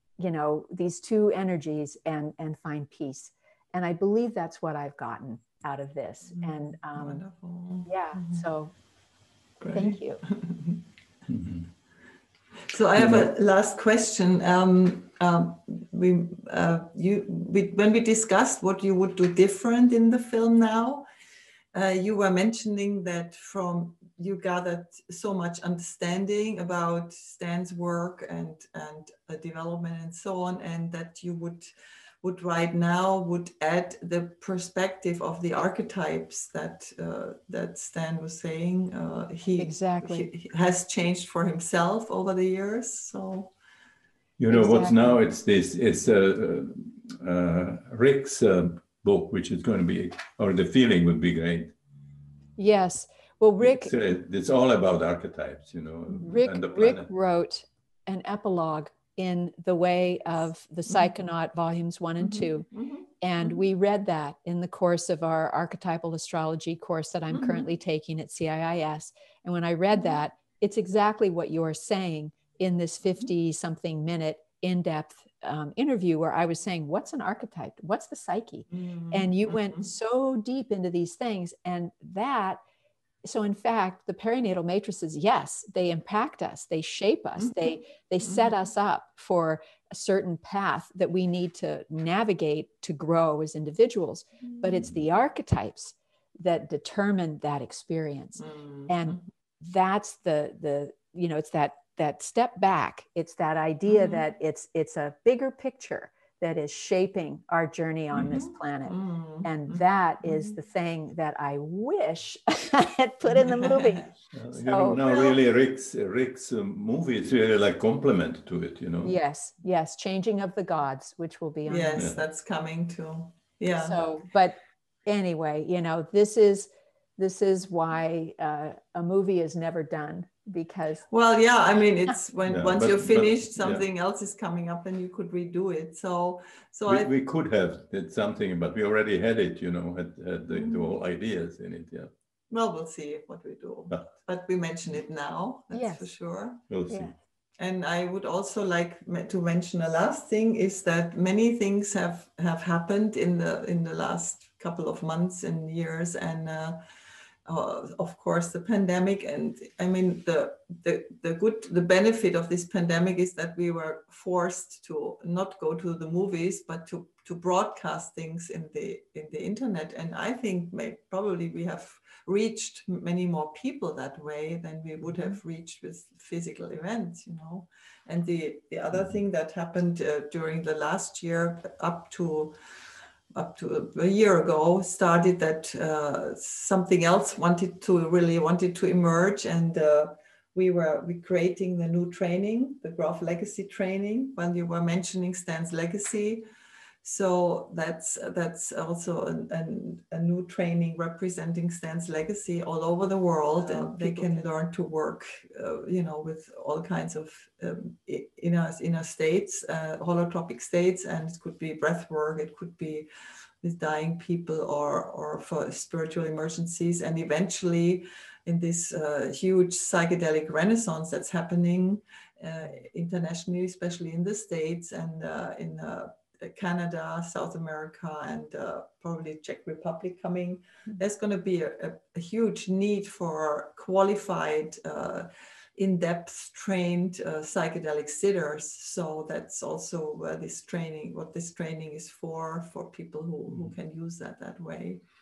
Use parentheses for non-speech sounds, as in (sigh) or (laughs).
you know these two energies and and find peace and i believe that's what i've gotten out of this and um Wonderful. yeah Mhm. so Great. thank you (laughs) Mhm. So I have a last question. Um, um, we, uh, you, we, when we discussed what you would do different in the film now, uh, you were mentioning that from you gathered so much understanding about Stan's work and and uh, development and so on, and that you would would right now would add the perspective of the archetypes that uh, that Stan was saying. Uh, he exactly he has changed for himself over the years. So you know exactly. what's now it's this it's uh, uh Rick's uh, book which is going to be or the feeling would be great. Yes. Well, Rick, it's, uh, it's all about archetypes, you know. Rick, Rick wrote an epilogue in the way of the mm-hmm. Psychonaut volumes one and mm-hmm. 2 mm-hmm. And mm-hmm. we read that in the course of our archetypal astrology course that I'm mm-hmm. currently taking at CIIS. And when I read mm-hmm. that, it's exactly what you're saying in this 50 something minute in depth um, interview where I was saying, What's an archetype? What's the psyche? And you went so deep into these things. And that so in fact the perinatal matrices yes they impact us they shape us mm-hmm. they they set mm-hmm. us up for a certain path that we need to navigate to grow as individuals mm-hmm. but it's the mm. archetypes that determine that experience mm-hmm. and that's the the you know it's that that step back it's that idea mm-hmm. that it's it's a bigger picture that is shaping our journey on mm-hmm. this planet. Mm-hmm. And mm-hmm. that is mm-hmm. the thing that I wish (laughs) I had (laughs) put in the movie. so, you know, no, (laughs) really, Rick's, Rick's uh, movie is really like complement to it, you know? Yes, yes. Changing of the Gods, which will be on. Yes, yeah. that's coming too. Yeah. So, but anyway, you know, this is this is why uh, a movie is never done because well yeah i mean it's (laughs) when yeah, once but, you're finished but, something yeah. else is coming up and you could redo it so so we, I, we could have did something but we already had it you know had, had the, mm-hmm. the whole ideas in it yeah well we'll see what we do but, but we mention it now that's yes. for sure we'll see and i would also like to mention a last thing is that many things have have happened in the in the last couple of months and years and uh, uh, of course the pandemic and i mean the, the the good the benefit of this pandemic is that we were forced to not go to the movies but to to broadcast things in the in the internet and i think may, probably we have reached many more people that way than we would have mm-hmm. reached with physical events you know and the the other mm-hmm. thing that happened uh, during the last year up to up to a year ago started that uh, something else wanted to really wanted to emerge. And uh, we were we creating the new training the Grof legacy training. When you were mentioning stan's legacy so that's that's also an, an, a new training representing Stan's legacy all over the world, and they can, can. learn to work, uh, you know, with all kinds of um, inner inner states, uh, holotropic states, and it could be breath work, it could be with dying people, or or for spiritual emergencies, and eventually, in this uh, huge psychedelic renaissance that's happening uh, internationally, especially in the states and uh, in uh, Canada, South America, and uh, probably Czech Republic coming, mm-hmm. there's going to be a, a, a, huge need for qualified, uh, in-depth trained uh, psychedelic sitters. So that's also where this training, what this training is for, for people who, who mm-hmm. can use that that way.